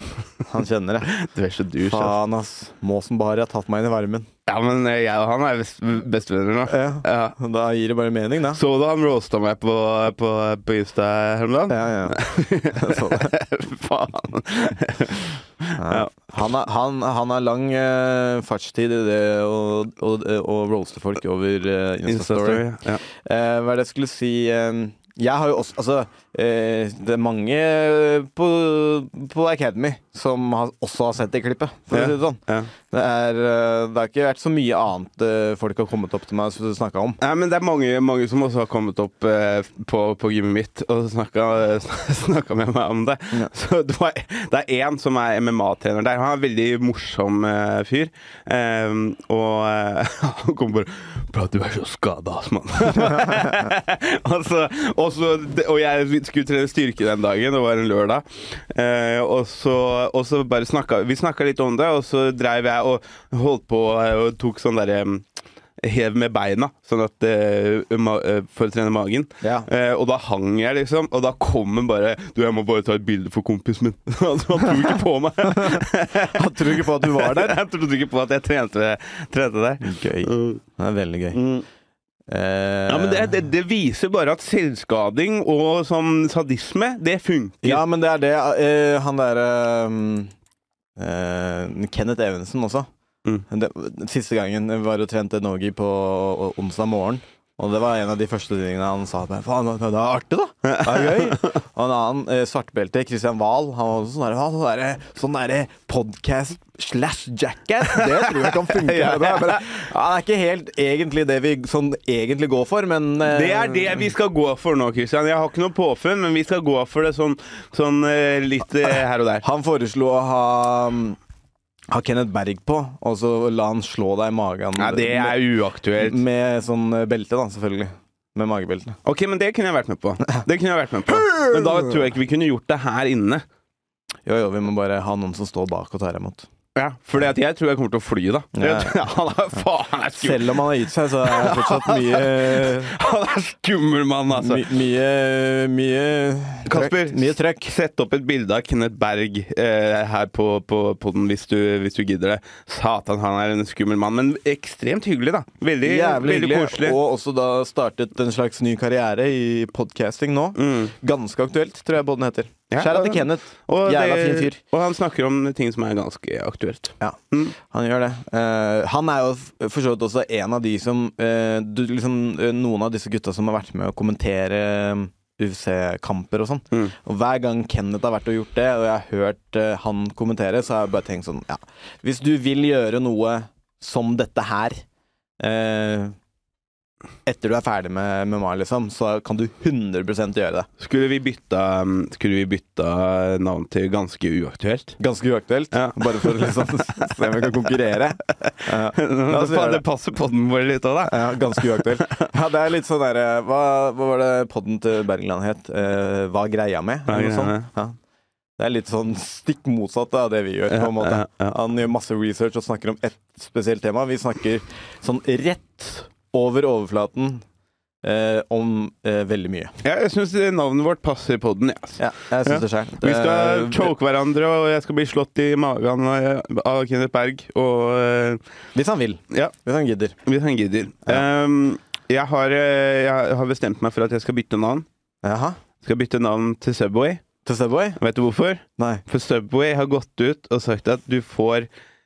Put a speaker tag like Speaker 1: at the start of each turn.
Speaker 1: Han kjenner det.
Speaker 2: Du er så douche. ass.
Speaker 1: Faen, ass. Måsen Bahari har tatt meg inn i varmen.
Speaker 2: Ja, men eh, jeg og han er best- bestevenner nå.
Speaker 1: Ja.
Speaker 2: Ja.
Speaker 1: Da gir det bare mening, da.
Speaker 2: Så du han roasta meg på, på, på Insta her om dagen?
Speaker 1: Ja, ja. Jeg så det.
Speaker 2: Faen.
Speaker 1: Ja. Han, har, han, han har lang eh, fartstid i det å- å å roaste folk over eh, Insta-story.
Speaker 2: Insta-story. Ja.
Speaker 1: Eh, hva er det jeg skulle si? Eh, Jeg har jo også Altså, eh, det er mange på, på Academy som har, også har sett det klippet, for
Speaker 2: Ja,
Speaker 1: å si det sånn.
Speaker 2: ja.
Speaker 1: Det, er, eh, det har ikke vært så mye annet eh, folk har kommet opp til meg og snakka om.
Speaker 2: Nei, men det er mange, mange som også har kommet opp eh, på, på gymmet mitt og snakka, snakka med meg om det. Så det, var, det er én som er MMA-trener der. Han er en veldig morsom eh, fyr. Eh, og eh, han kommer bare 'Bra, du er så skada, ass, mann'. og, så, og, så, og jeg skulle trene styrke den dagen, det var en lørdag. Eh, og, så, og så bare snakka Vi snakka litt om det, og så dreiv jeg og holdt på eh, og tok sånn derre hev med beina sånn at, eh, ma eh, for å trene magen.
Speaker 1: Ja.
Speaker 2: Eh, og da hang jeg, liksom. Og da kom han bare 'Du, jeg må bare ta et bilde for kompisen min'. altså, han tror ikke på meg.
Speaker 1: Jeg tror ikke på at du var der.
Speaker 2: jeg trodde ikke på at jeg trente, trente der.
Speaker 1: Gøy.
Speaker 2: Mm.
Speaker 1: Det er veldig gøy.
Speaker 2: Mm.
Speaker 1: Eh,
Speaker 2: Ja, men det, det, det viser bare at selvskading og sånn sadisme, det funker.
Speaker 1: ja, men det er det eh, Han derre mm, eh, Kenneth Evensen også.
Speaker 2: Mm.
Speaker 1: Det, siste gangen var og trente Nogi på onsdag morgen. Og det var en av de første tingene han sa til meg. Faen, det er artig, da! Det er gøy! Og en annen eh, svartbelte, Christian Wahl, han var også sånn der, «Ja, sånn derre sånn der podcast slash jackass. Det tror jeg kan funke.
Speaker 2: Ja, ja.
Speaker 1: Og det er bare, ja, det er ikke helt egentlig det vi sånn egentlig går for, men eh,
Speaker 2: Det er det vi skal gå for nå, Christian. Jeg har ikke noe påfunn, men vi skal gå for det sånn, sånn eh, litt eh, her og der.
Speaker 1: Han foreslo å ha ha Kenneth Berg på, og så la han slå deg i magen.
Speaker 2: Nei, det er uaktuelt.
Speaker 1: Med sånn eh, belte, da, selvfølgelig. Med magebelte.
Speaker 2: Ok, men det kunne jeg vært med på. Det kunne jeg vært med på. Men da tror jeg ikke vi kunne gjort det her inne.
Speaker 1: Jo, jo, vi må bare ha noen som står bak og tar imot.
Speaker 2: Ja, Fordi at jeg tror jeg kommer til å fly, da.
Speaker 1: Ja.
Speaker 2: Jeg- Han er faen han er skummel.
Speaker 1: Selv om han har gitt seg, så er det fortsatt mye
Speaker 2: Han er skummel mann, altså.
Speaker 1: my, Mye Mye
Speaker 2: Kasper.
Speaker 1: trøkk. Mye trøkk.
Speaker 2: Sett opp et bilde av Kenneth Berg eh, her på, på podden hvis du, hvis du gidder det. Satan, han er en skummel mann, men ekstremt hyggelig, da. Veldig,
Speaker 1: Jævlig
Speaker 2: veldig
Speaker 1: hyggelig.
Speaker 2: koselig.
Speaker 1: Og også da startet en slags ny karriere i podcasting nå. Ganske aktuelt, tror jeg podden heter.
Speaker 2: Mm. Ja,
Speaker 1: Skjæra
Speaker 2: det-
Speaker 1: til Kenneth.
Speaker 2: Og
Speaker 1: Jævla
Speaker 2: det-
Speaker 1: fin fyr.
Speaker 2: Og han snakker om ting som er ganske aktuelt. Mm.
Speaker 1: Ja, han gjør det. Eh, han er jo f- for så vidt også en av de som eh, du, liksom, eh, Noen av disse gutta som har vært med å kommentere eh, UFC-kamper og sånn.
Speaker 2: Mm.
Speaker 1: Og hver gang Kenneth har vært og gjort det, og jeg har hørt eh, han kommentere, så har jeg bare tenkt sånn Ja, hvis du vil gjøre noe som dette her eh, etter du er ferdig med MMA, liksom, så kan du 100 gjøre det.
Speaker 2: Skulle vi bytta, mm, skulle vi bytta navn til ganske uaktuelt?
Speaker 1: Ganske uaktuelt.
Speaker 2: Ja.
Speaker 1: Bare for å liksom se om vi kan konkurrere. Ja. La oss gjøre
Speaker 2: det, pa-
Speaker 1: det.
Speaker 2: det passer podden vår litt òg, da.
Speaker 1: Ja, ganske uaktuell. Ja, det er litt sånn derre hva, hva var det podden til Bergland het? Eh, hva greia med?
Speaker 2: Hva
Speaker 1: Eller
Speaker 2: greia
Speaker 1: noe
Speaker 2: med?
Speaker 1: sånt. Ja. Det er litt sånn stikk motsatt av det vi gjør.
Speaker 2: Ja,
Speaker 1: på en måte
Speaker 2: ja, ja.
Speaker 1: Han gjør masse research og snakker om ett spesielt tema. Vi snakker sånn rett over overflaten eh, om eh, veldig mye.
Speaker 2: Ja, jeg syns navnet vårt passer podden. Ja.
Speaker 1: Ja, jeg syns
Speaker 2: altså. Ja.
Speaker 1: det Eh, sjøl.
Speaker 2: Vi skal choke hverandre, og jeg skal bli slått i magen av av Kenneth Berg. Og eh,
Speaker 1: Hvis han vil.
Speaker 2: ja,
Speaker 1: Hvis han gidder.
Speaker 2: hvis han gidder. Ehm, jeg, har, eh, jeg har bestemt meg for at jeg skal bytte navn.
Speaker 1: Jaha.
Speaker 2: Skal bytte navn til Subway.
Speaker 1: Til Subway?
Speaker 2: Vet du hvorfor?
Speaker 1: Nei.
Speaker 2: For Subway har gått ut og sagt at du får